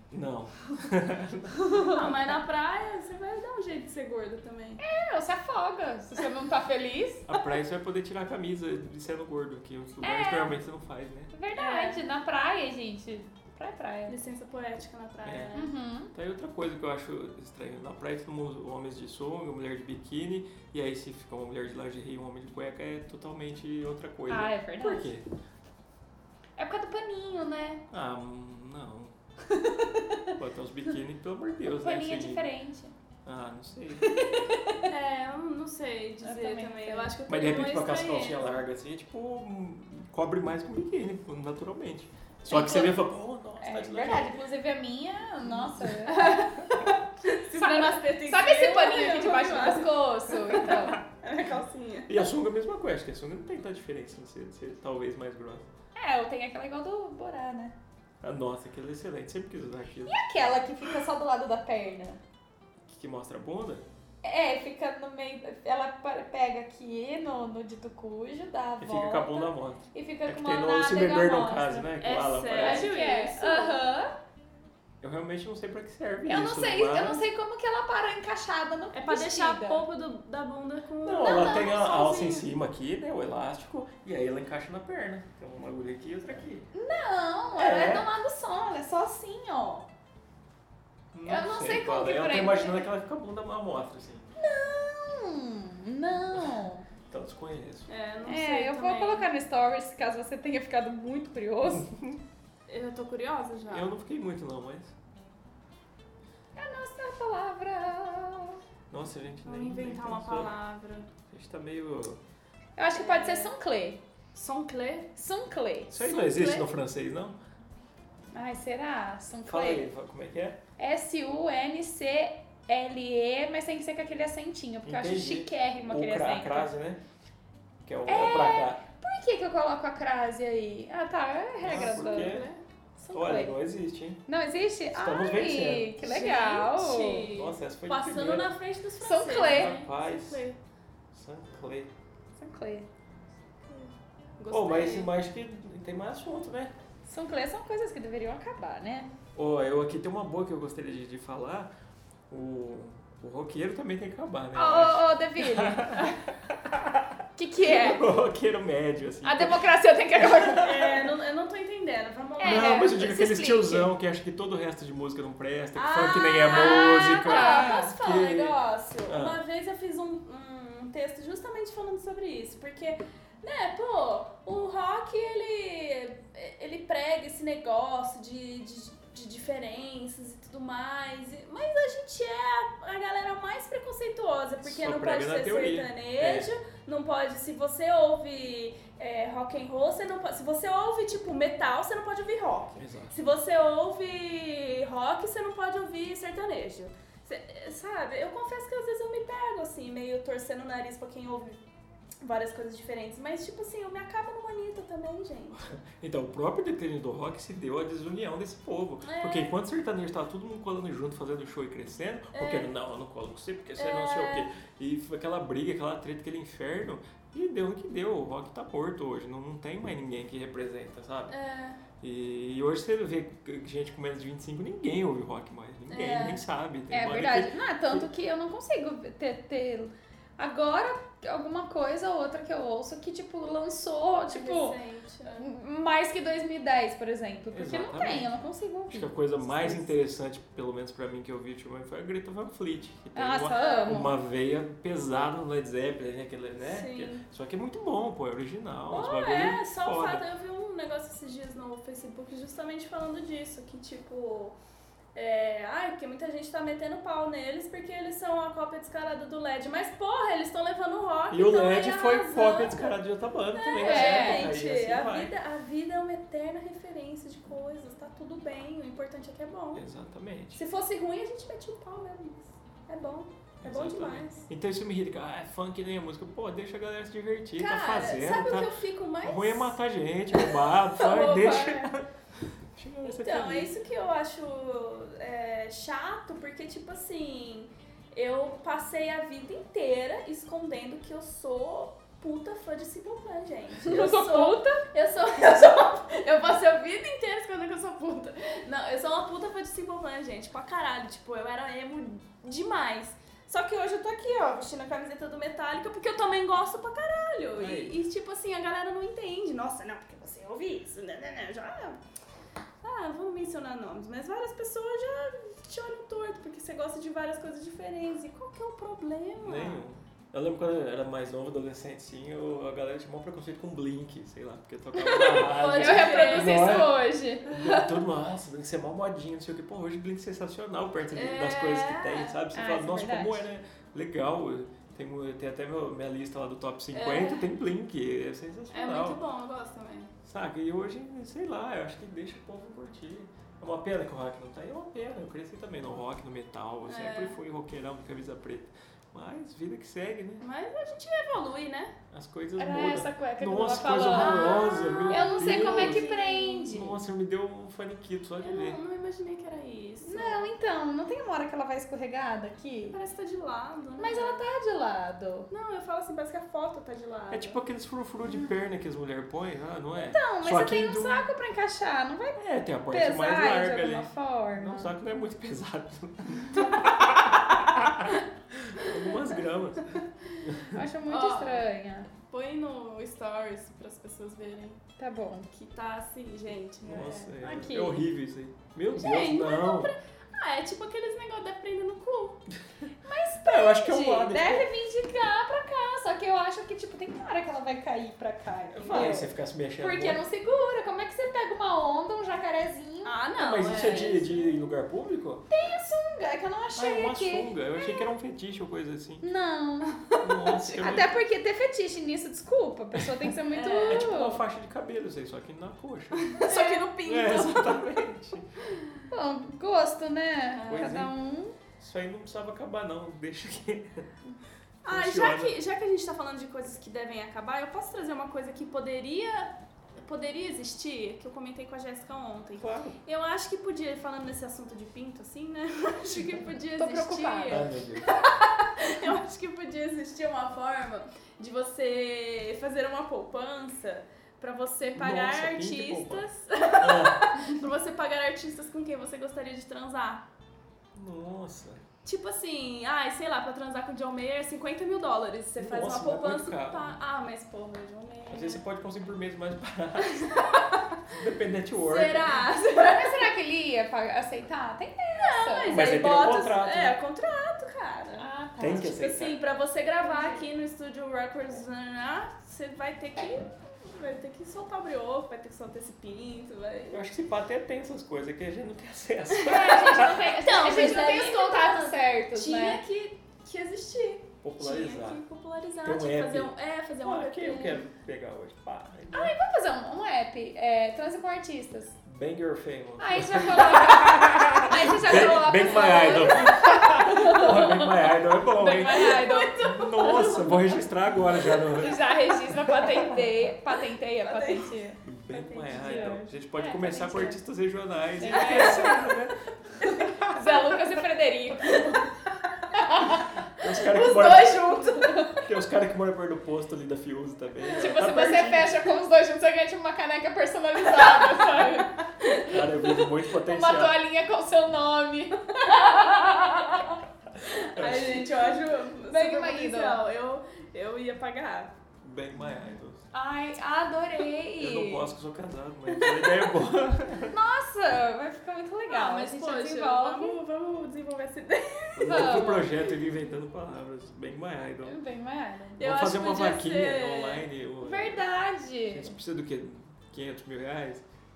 Não. Não, mas na praia você vai dar um jeito de ser gorda também. Não, se afoga. Se você não tá feliz. A praia você vai poder tirar a camisa de sendo gordo, que os É. lugares normalmente você não faz, né? É verdade. Na praia, gente. Praia, é praia. Licença poética na praia, É. né? Uhum. Tá aí outra coisa que eu acho estranho. Na praia todo mundo usa homens de sunga, mulher de biquíni, e aí se fica uma mulher de lingerie e um homem de cueca é totalmente outra coisa. Ah, é verdade. Por quê? É por causa do paninho, né? Ah, hum, não. Botar uns biquíni, pelo amor de O Deus, Um né? paninho é Assim, diferente. Ah, não sei. É, eu não sei dizer Eu também também. sei. Eu acho que eu Mas de tenho é repente uma com aquelas estranheza. calcinhas largas assim, é tipo, hum, cobre mais com biquíni, tipo, naturalmente. Só Então- que você vê e fala, pô, nossa, É tá de verdade. lingerie. Inclusive a minha, nossa. Se Sabe- der nas tetas em Sabe esse cima, paninho aqui eu debaixo do vou pescoço? Então. É minha calcinha. E a sunga é a mesma coisa, acho que a sunga não tem tanta diferença em ser, ser talvez mais grossa. É, eu tenho aquela igual do Borá, né? Ah, nossa, aquilo é excelente, sempre quis usar aquilo. Aquela que fica só do lado da perna. Que, que mostra a bunda? É, fica no meio. Ela pa- pega aqui no, no dito cujo, dá a E volta. fica com a bunda à mostra. E fica É com que uma tem no Se nádega Beber Não mostra. Case, né? Que É o Alan sério? aparece. Acho que é. Isso. Aham. Eu realmente não sei pra que serve Eu não isso. sei, eu não mas- sei como que ela para encaixada no É pra deixar vestida. a polpa do- da bunda com. Não, ela não, tem a sozinha. alça em cima aqui, né? O elástico. E aí ela encaixa na perna. Tem uma agulha aqui e outra aqui. Não, ela é É. do lado só, ela é só assim, ó. Eu não sei como qual que é. Eu tô prende. imaginando que ela fica a bunda à mostra, assim. Hum, não. Então desconheço. É, não sei. É, eu vou também. colocar no stories, caso você tenha ficado muito curioso. Eu tô curiosa já. Eu não fiquei muito não, mas... A nossa palavra. Nossa, a gente nem... Vamos nem inventar uma pensou. palavra. A gente tá meio... Eu acho que pode ser Sunclé. Sonclé? Sunclé. Isso aí não Soufflé. existe no francês, não? Ai, será? Sunclé. Fala aí, fala como é que é? S-U-N-C-L-E, mas tem que ser com aquele acentinho, porque eu acho Entendi. chiquérrimo Ou aquele cra- acento. crase, né? Que é o é... pra cá. Por que, que eu coloco a crase aí? Ah, tá, é regra Ah, do. porque- São Olha, Clay. não existe, hein? Não existe? Estamos Ai, vencendo. que legal! Gente. Nossa, essa foi de Passando primeira. na frente dos Sonclé. franceses. né? Rapaz. Sonclé. Sanclay. São Clay. Gostei. Oh, mas, mas que tem mais assunto, né? São Clay são coisas que deveriam acabar, né? Ó, eu aqui tem uma boa que eu gostaria de, de falar. O, o roqueiro também tem que acabar, né? Ô, Eu acho. ô, ô, Deville! O Ah, que que é? O roqueiro médio, assim. A democracia tem que acabar. É, não- eu não tô entendendo. Vamos lá. É, Não, mas eu digo se aqueles explique. tiozão que acha que todo o resto de música não presta, que Ah, funk nem é música. tá. Posso falar um que- negócio? É, Ah. Uma vez eu fiz um, um texto justamente falando sobre isso, porque, né, pô, o rock ele, ele prega esse negócio de, de, de diferenças e tudo mais, e- mas a gente é a, a galera mais preconceituosa, porque Só não prega pode na ser teoria. É. sertanejo, não pode, se você ouve é, rock and roll, você não pode, se você ouve, tipo, metal, você não pode ouvir rock. Exato. Se você ouve rock, você não pode ouvir sertanejo. Cê- sabe? Eu confesso que às vezes eu me pego assim, meio torcendo o nariz pra quem ouve várias coisas diferentes. Mas, tipo assim, eu me acabo no Anitta também, gente. Então, o próprio declínio do rock se deu à desunião desse povo. É. Porque enquanto o sertanejo estava todo mundo colando junto, fazendo show e crescendo, porque não, eu não colo com você, porque você não sei o quê. E foi aquela briga, aquela treta, aquele inferno. E deu o que deu, o rock tá morto hoje, não, não tem mais ninguém que representa, sabe? É, E, e hoje você vê gente com menos de 25, ninguém ouve rock mais, ninguém, É. nem sabe. Tem É banda verdade. Não, é tanto que eu não consigo ter, ter- Agora, alguma coisa ou outra que eu ouço que, tipo, lançou, tipo, recente, né? mais que 2010, por exemplo. Porque não Exatamente. tem, eu não consigo Que, acho que ouvir. a coisa mais interessante, pelo menos pra mim, que eu vi ultimamente foi a Greta Van Fleet. Que tem Nossa, uma, amo. uma veia pesada no Led Zeppelin, né? Aquele, né? Sim. Que- só que é muito bom, pô, é original. os Não, bagulho é, só o foda. fato. Eu vi um negócio esses dias no Facebook justamente falando disso, que tipo. É, ai, porque muita gente tá metendo pau neles porque eles são a cópia descarada do LED. Mas porra, eles estão levando o rock. E o então LED ele foi arrasando. cópia descarada de outra banda também. na É, época, gente, e assim a, vai. vida, a vida é uma eterna referência de coisas, tá tudo bem, o importante é que é bom. Exatamente. Se fosse ruim, a gente metia o pau mesmo. É bom, é bom Exatamente. demais. Então isso me irrita, ah, é funk nem a música. Pô, deixa a galera se divertir, Cara, tá fazendo, sabe tá... o que eu fico mais. Ruim é matar gente, roubar, Opa, fala, deixa... é. deixa a galera ser Então, é feliz. isso que eu acho é, chato, porque, tipo assim, eu passei a vida inteira escondendo que eu sou puta fã de Simple Plan, gente. Eu sou puta? Eu sou, eu sou uma- eu passei a vida inteira escondendo que eu sou puta. Não, eu sou uma puta fã de Simple Plan, gente, pra caralho. Tipo, eu era emo demais. Só que hoje eu tô aqui, ó, vestindo a camiseta do Metallica, porque eu também gosto pra caralho. Aí. E, e, tipo assim, a galera não entende. Nossa, não, porque você ouve isso, né, né, né, já... Ah, vamos mencionar nomes, mas várias pessoas já te olham torto, porque você gosta de várias coisas diferentes. E qual que é o problema? Nenhum. Eu lembro quando eu era mais novo, adolescente, sim, eu- a galera tinha um preconceito com Blink, sei lá, porque eu tocava na Eu rádio. reproduzi isso Agora- hoje. Todo mundo, nossa, Blink, você é mal modinho, não sei o que. Pô, hoje Blink é sensacional perto de- É. das coisas que tem, sabe? Você Ah, fala, isso é nossa, como é, verdade. né? Legal. Tem, mu- tem até meu- minha lista lá do top 50, É. tem Blink, é É sensacional. muito bom, eu gosto também. Saca? E hoje, sei lá, eu acho que deixa o povo curtir. É uma pena que o rock não tá aí, é uma pena. Eu cresci também no rock, no metal, eu É. sempre fui roqueirão de camisa preta. Mas vida que segue, né? Mas a gente evolui, né? As coisas Era mudam. essa cueca que eu tava Nossa, que coisa falando. horrorosa, meu Eu não sei como é que Deus. prende. Nossa, me deu um faniquito É só de Eu ver. não, não imaginei que era isso. Não, então, não tem uma hora que ela vai escorregada aqui? Parece que tá de lado. né? Mas ela tá de lado. Não, eu falo assim, parece que a foto tá de lado. É tipo aqueles frufru Hum. de perna que as mulheres põem, ah, não é? Não, mas Só você que tem um de um- saco pra encaixar, não vai É, tem a parte pesar mais de larga ali. alguma forma. Não, o saco não é muito pesado. Algumas gramas. Eu acho muito Ó. estranha. Põe no stories pras pessoas verem Tá bom. que tá assim, gente. né? Nossa, é, Aqui. é horrível isso aí. Meu Gente, Deus, mas não. Ah, é tipo aqueles negócios da prenda no cu. É, eu acho que é um Gente, lado. Deve vir de cá pra cá, só que eu acho que, tipo, tem hora que ela vai cair pra cá, Eu entendeu? falei, se você ficasse mexendo. Porque muito. não segura. Como é que você pega uma onda, um jacarezinho? Ah, não. Mas isso é de, de lugar público? Tem a sunga, é que eu não Ah, é achei uma aqui. sunga. Eu achei que era um fetiche ou coisa assim. Não. Nossa, eu- Até porque ter fetiche nisso, desculpa. A pessoa tem que ser muito... É. É tipo uma faixa de cabelo, sei, só que na coxa. Só que no pinto. É, exatamente. Bom, gosto, né? Pois é. Cada um. Isso aí não precisava acabar, não. Deixa que. Ah, já Funciona. que, já que a gente tá falando de coisas que devem acabar, eu posso trazer uma coisa que poderia, poderia existir, que eu comentei com a Jéssica ontem. Claro. Eu acho que podia, falando nesse assunto de pinto, assim, né? acho que podia Tô existir. preocupada. Ah, meu Deus. Eu acho que podia existir uma forma de você fazer uma poupança pra você pagar Nossa, pinto e artistas. Ah, pra você pagar artistas com quem você gostaria de transar. nossa. Tipo assim, ai, sei lá, pra transar com o John Mayer, 50 mil dólares. Você faz Nossa, uma mas é muito poupança caro. pra... Ah, mas porra, o John Às vezes Mayer. você pode conseguir por mês mais barato. Depende da network. Será? né? Mas será que ele ia pa- aceitar? Tem essa. Mas, Mas aí aí tem um bota. contrato, é, né? o contrato, cara. Ah, tá. Tem que Tipo aceitar. assim, pra você gravar aqui no estúdio Records, ah, você vai ter que. Vai ter que soltar o brioco, vai ter que soltar esse pinto, vai. Eu acho que esse pato até tem essas coisas que a gente não tem acesso. É, a gente não tem, Então, a gente não mas tem aí- os contatos certos, Tinha né? que, que existir. Popularizar. Tinha que popularizar, Tem um tinha que app. fazer um. É, fazer um Ah, app. quem eu quero pegar hoje? né? Pá. Ai, vamos fazer um, um app, é, transe com artistas. Bang your famous. Aí você já coloca. aí você já coloca. Bang my idol. Porra, Bang my idol é bom, Bang hein? my idol. Nossa, Nossa, vou registrar agora já no. Já registra, patenteia, patenteia, patenteia. Bem Patente mais, de então. A arte. gente pode É, começar patente com de artistas regionais. É. porque esse é, né? Zé Lucas e Frederico, Tem os caras que os moram dois juntos. tem uns cara que mora perto do posto ali da Fiuza também. Tipo, Tá se você pertinho. fecha com os dois juntos, você ganha tipo, uma caneca personalizada, sabe? Cara, eu vejo muito Uma potencial. toalhinha com seu nome. Ai, gente, eu acho Bem super marido. potencial. Eu, eu ia pagar. Bem mais, então. Ai, adorei. Eu não posso que eu sou casado, mas a ideia é boa. Nossa, vai ficar muito legal. Ah, a mas gente poxa, desenvolve. Vamos, vamos desenvolver essa ideia. Vamos pro Vamos. projeto ele inventando palavras. Bem mais, então. Bem, Mayara. Eu Vamos acho fazer que uma podia vaquinha ser- online. o- A gente Verdade. precisa do quê? 500 mil reais?